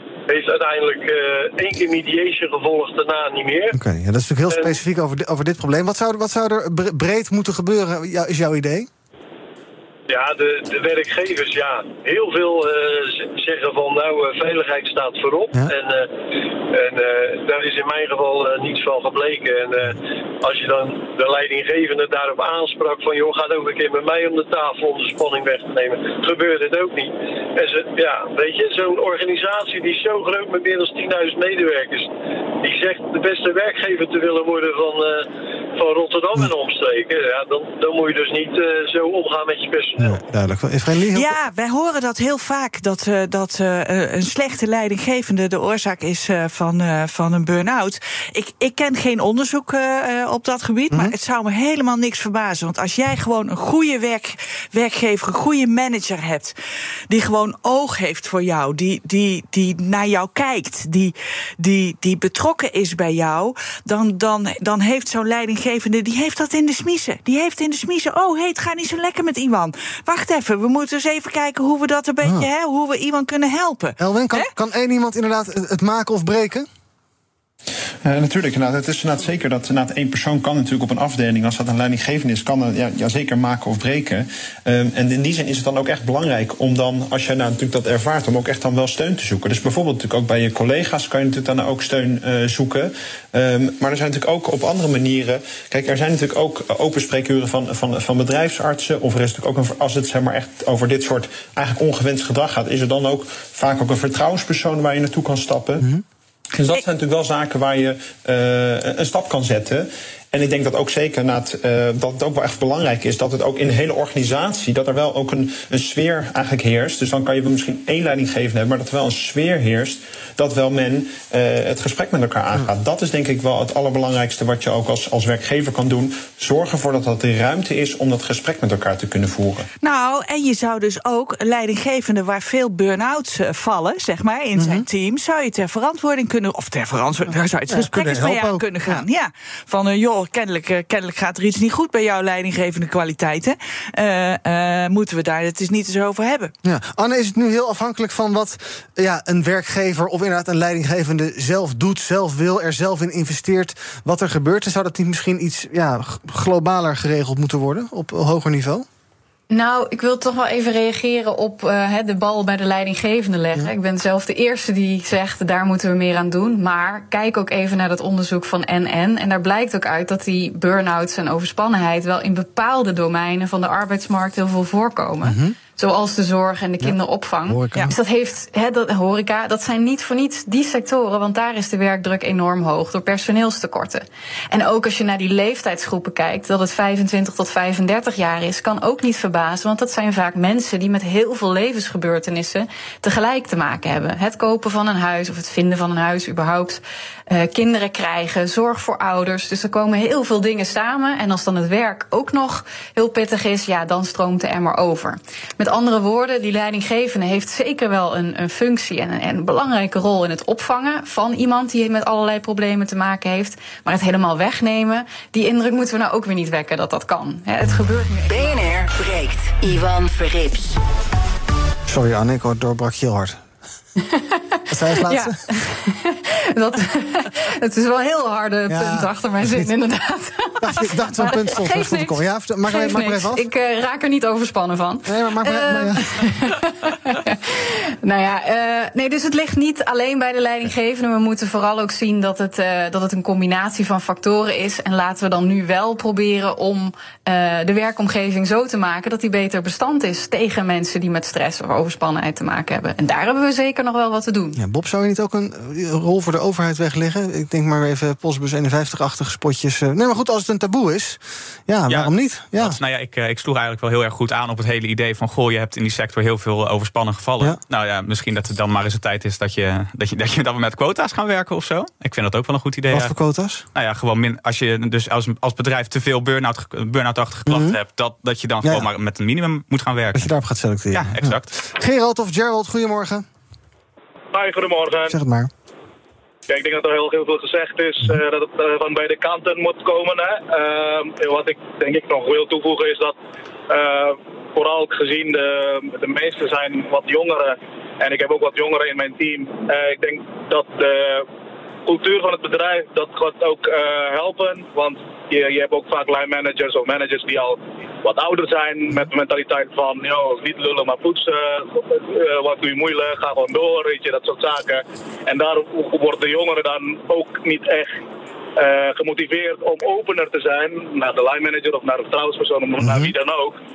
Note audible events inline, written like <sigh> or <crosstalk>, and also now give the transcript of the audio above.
heeft uiteindelijk eh, één keer mediation gevolgd, daarna niet meer. Oké, ja, dat is natuurlijk heel En- specifiek over, di- over dit probleem. Wat zou, er- wat zou er bre- breed moeten gebeuren, is jouw idee? Ja, de, de werkgevers, ja, heel veel eh, zeggen van nou, eh, veiligheid staat voorop. Ja. En, eh, en daar is in mijn geval niets van gebleken. En als je dan de leidinggevende daarop aansprak van joh, ga ook een keer met mij om de tafel om de spanning weg te nemen, gebeurde het ook niet. En ze, ja, weet je, zo'n organisatie die is zo groot met meer dan 10.000 medewerkers, die zegt de beste werkgever te willen worden van, van Rotterdam en omstreken. Ja, dan, dan moet je dus niet zo omgaan met je personeel. Ja, duidelijk. Heel- Ja, wij horen dat heel vaak. Dat, eh, dat eh, een slechte leidinggevende de oorzaak is eh, van, eh, van een burn-out. Ik, ik ken geen onderzoek eh, eh, op dat gebied. Maar het zou me helemaal niks verbazen. Want als jij gewoon een goede werk, werkgever, een goede manager hebt. die gewoon oog heeft voor jou. die, die, die naar jou kijkt. Die, die, die betrokken is bij jou. Dan, dan, dan heeft zo'n leidinggevende. die heeft dat in de smiezen. Die heeft in de smiezen. Oh, hey, het gaat niet zo lekker met Iwan. Wacht even, we moeten eens even kijken hoe we dat een beetje, Ah. hè, hoe we iemand kunnen helpen. Elwin, kan, kan één iemand inderdaad het maken of breken? Eh, natuurlijk, inderdaad. Het is inderdaad zeker dat inderdaad één persoon kan natuurlijk op een afdeling, als dat een leidinggevende is, kan dat ja, zeker maken of breken. Ehm, en in die zin is het dan ook echt belangrijk om dan, als jij nou natuurlijk dat ervaart, om ook echt dan wel steun te zoeken. Dus bijvoorbeeld natuurlijk ook bij je collega's kan je natuurlijk dan ook steun eh, zoeken. Ehm, maar er zijn natuurlijk ook op andere manieren. Kijk, er zijn natuurlijk ook open spreekuren van, van, van bedrijfsartsen. Of er is natuurlijk ook een, als het zeg maar echt over dit soort eigenlijk ongewenst gedrag gaat, is er dan ook vaak ook een vertrouwenspersoon waar je naartoe kan stappen. Dus dat zijn natuurlijk wel zaken waar je eh, een stap kan zetten. En ik denk dat ook zeker na het, eh, dat het ook wel echt belangrijk is dat het ook in de hele organisatie, dat er wel ook een, een sfeer eigenlijk heerst. Dus dan kan je wel misschien één leidinggevende hebben, maar dat er wel een sfeer heerst. Dat wel men eh, het gesprek met elkaar aangaat. Dat is denk ik wel het allerbelangrijkste wat je ook als, als werkgever kan doen. Zorg ervoor dat dat de ruimte is om dat gesprek met elkaar te kunnen voeren. Nou, en je zou dus ook leidinggevende waar veel burn-outs eh, vallen, zeg maar, in zijn team, zou je ter verantwoording kunnen, of ter verantwoording, daar zou je het gesprek mee aan kunnen gaan. Ja, van eh, joh, kennelijk, eh, kennelijk gaat er iets niet goed bij jouw leidinggevende kwaliteiten. Eh, eh, moeten we daar het is niet eens over hebben. Ja. Anne, is het nu heel afhankelijk van wat ja, een werkgever of inderdaad een leidinggevende zelf doet, zelf wil, er zelf in investeert, wat er gebeurt? Zou dat niet misschien iets ja, globaler geregeld moeten worden op hoger niveau? Nou, ik wil toch wel even reageren op eh, hè, de bal bij de leidinggevende leggen. Ik ben zelf de eerste die zegt, daar moeten we meer aan doen. Maar kijk ook even naar dat onderzoek van NN. En daar blijkt ook uit dat die burn-outs en overspannenheid... wel in bepaalde domeinen van de arbeidsmarkt heel veel voorkomen. Zoals de zorg en de kinderopvang. horeca. Dus dat heeft, hè, dat, horeca, dat zijn niet voor niets die sectoren, want daar is de werkdruk enorm hoog door personeelstekorten. En ook als je naar die leeftijdsgroepen kijkt, dat het 25 tot 35 jaar is, kan ook niet verbazen, want dat zijn vaak mensen die met heel veel levensgebeurtenissen tegelijk te maken hebben. Het kopen van een huis of het vinden van een huis überhaupt, eh, kinderen krijgen, zorg voor ouders. Dus er komen heel veel dingen samen. En als dan het werk ook nog heel pittig is, ja, dan stroomt de emmer over. Met andere woorden, die leidinggevende heeft zeker wel een, een functie en een, en een belangrijke rol in het opvangen van iemand die met allerlei problemen te maken heeft. Maar het helemaal wegnemen, die indruk moeten we nou ook weer niet wekken dat dat kan. Hè, het gebeurt nu. BNR breekt. Ivan Verrips. Sorry Anne, ik hoor- doorbrak je heel hard. Wat zei je als laatste? <laughs> Dat, het is wel een heel harde Ja, punt achter mijn zin, inderdaad. Dacht, ik dacht zo'n punt stond Geeft voor de kom. Ja, maak maak even af. Ik eh, raak er niet overspannen van. Nee, maar maak maar, Eh, maar ja. <laughs> Nou ja, eh, nee, dus het ligt niet alleen bij de leidinggevende. We moeten vooral ook zien dat het, eh, dat het een combinatie van factoren is. En laten we dan nu wel proberen om eh, de werkomgeving zo te maken dat die beter bestand is tegen mensen die met stress of overspannenheid te maken hebben. En daar hebben we zeker nog wel wat te doen. Ja, Bob, zou je niet ook een eh, rol voor de overheid wegleggen? Ik denk maar even Postbus 51-achtige spotjes. eh. Nee, maar goed, als het een taboe is, ja, waarom niet? Ja. Dat, nou ja, ik, eh, ik sloeg eigenlijk wel heel erg goed aan op het hele idee van... goh, je hebt in die sector heel veel overspannen gevallen. Ja. Nou ja, misschien dat het dan maar eens een tijd is... dat, je, dat, je, dat, je, dat we met quota's gaan werken of zo. Ik vind dat ook wel een goed idee. Wat voor quota's? Nou ja, gewoon min, als je dus als, als bedrijf te veel burn-out, burn-out-achtige klachten hebt... Dat, dat je dan Mhm. Ja, gewoon ja. maar met een minimum moet gaan werken. Dat je daarop gaat selecteren. Ja, exact. Gerald of Gerald, goedemorgen. Goedemorgen. Zeg het maar. Ik denk dat er heel, heel veel gezegd is eh, dat het eh, van beide kanten moet komen. Hè. Ehm, wat ik denk ik nog wil toevoegen is dat eh, vooral gezien de, de meesten zijn wat jongeren en ik heb ook wat jongeren in mijn team. Ik denk dat de cultuur van het bedrijf dat gaat ook helpen, want je, je hebt ook vaak line managers of managers die al wat ouder zijn met de mentaliteit van joh, niet lullen maar poetsen, Eh, wat doe je moeilijk, ga gewoon door, weet je, dat soort zaken. En daar worden de jongeren dan ook niet echt eh, gemotiveerd om opener te zijn naar de line manager of naar de vertrouwenspersoon of naar wie dan ook.